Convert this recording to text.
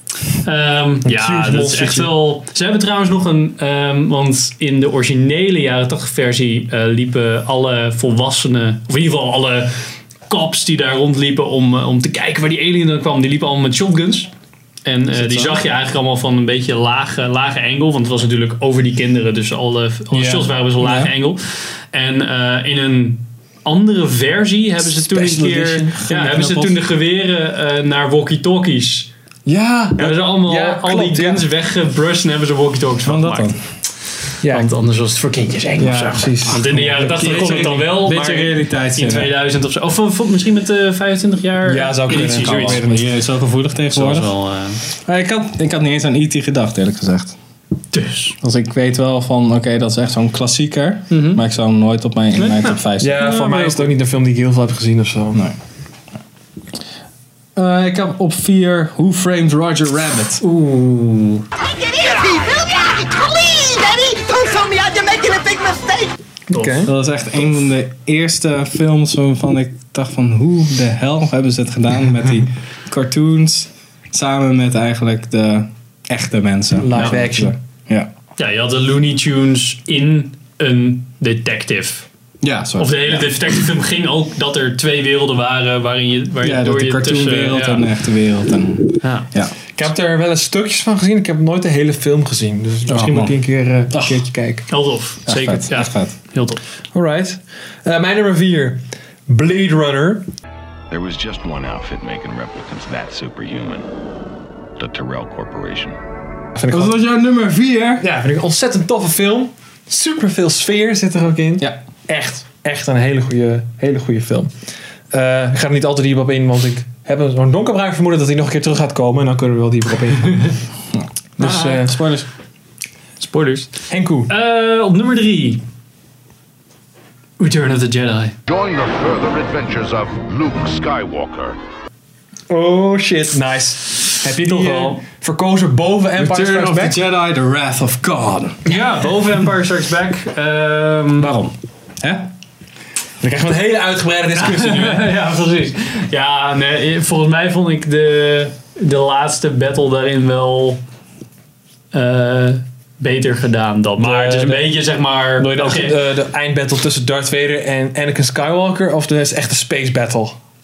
Ehm, ja, cute dat is monstertje. echt wel... Ze hebben trouwens nog een... ehm, want in de originele jaren 80 versie eh, liepen alle volwassenen... Of in ieder geval alle cops die daar rondliepen om, eh, om te kijken waar die alien dan kwam. Die liepen allemaal met shotguns. En eh, die zag je eigenlijk allemaal van een beetje lage, lage angle. Want het was natuurlijk over die kinderen. Dus alle, alle Ja. shots waren best wel Ja. lage angle. En eh, in een andere versie hebben ze toen een Special keer... edition. Ja, hebben ze toen de geweren eh, naar walkie-talkies. Ja, Hebben ze allemaal Ja, al klopt, die ja. guns weggebrust en hebben ze walkie-talkies van van dat gemaakt. dan. Ja, Want anders was het voor kindjes eng of zo. ja precies. Want in de jaren 80 kon het dan wel, Beetje maar realiteit. in 2000 of zo. Of, of misschien met eh 25 jaar Ja, zou kunnen. editie, Kan wel. zoiets. zoiets. Je is zo gevoelig Dat was tegenwoordig. wel... eh, Maar ik, had, ik had niet eens aan E.T. gedacht, eerlijk gezegd. dus. Dus ik weet wel van, oké, dat is echt zo'n klassieker. Maar ik zou hem nooit op mijn, in mijn top Eh, 5 Ja, voor mij is het ook niet een film die ik heel veel heb gezien of zo. Nee. Eh, ik heb op 4 Who Framed Roger Rabbit. Oeh. Make it easy, Billy! Please, Eddie! Don't tell me you're making a big mistake! Oké. Dat is echt een van de eerste films waarvan ik dacht van hoe de hel hebben ze het gedaan met die cartoons. Samen met eigenlijk de echte mensen. Live Ja. action. Ja. Ja, je had de Looney Tunes in een detective. Ja, sorry. Of de hele detective film ging ook dat er twee werelden waren waarin je, waarin ja, door dat de je cartoonwereld tussen, en eh, de echte wereld. En, ja. ja. Ik heb er wel eens stukjes van gezien. Ik heb nooit de hele film gezien. Dus misschien man. moet ik een keer eh, een keertje kijken. Heel tof, Echt zeker. vet, ja, echt vet. heel tof. Alright. Eh, mijn nummer 4. Blade Runner. There was just one outfit making replicants that superhuman the Terrell Corporation. Vind ik Dat was jouw nummer 4. Ja, vind ik een ontzettend toffe film. Super veel sfeer zit er ook in. Ja. Echt, echt een hele goede, hele goede film. Eh, ik ga er niet al te diep op in, want ik heb een- zo'n donkerbruin vermoeden dat hij nog een keer terug gaat komen. En dan kunnen we wel dieper op in. dus eh Nou, spoilers. Spoilers. Henku. Eh, op nummer drie. Return of the Jedi. Join the further adventures of Luke Skywalker. Oh shit. Nice. Heb je toch Toch wel wel. verkozen boven Empire Return Strikes of the Back? Jedi, The Wrath of God. Ja, boven Empire Strikes Back. Ehm, Waarom? Hè? Dan krijgen we een hele uitgebreide discussie nu. ja, precies. Ja, nee, eh, volgens mij vond ik de, de laatste battle daarin wel eh, beter gedaan dan. Maar het is een de- eh, beetje, zeg maar... Wil je dan oké, de, de eindbattle tussen Darth Vader en Anakin Skywalker? Of de echte space battle?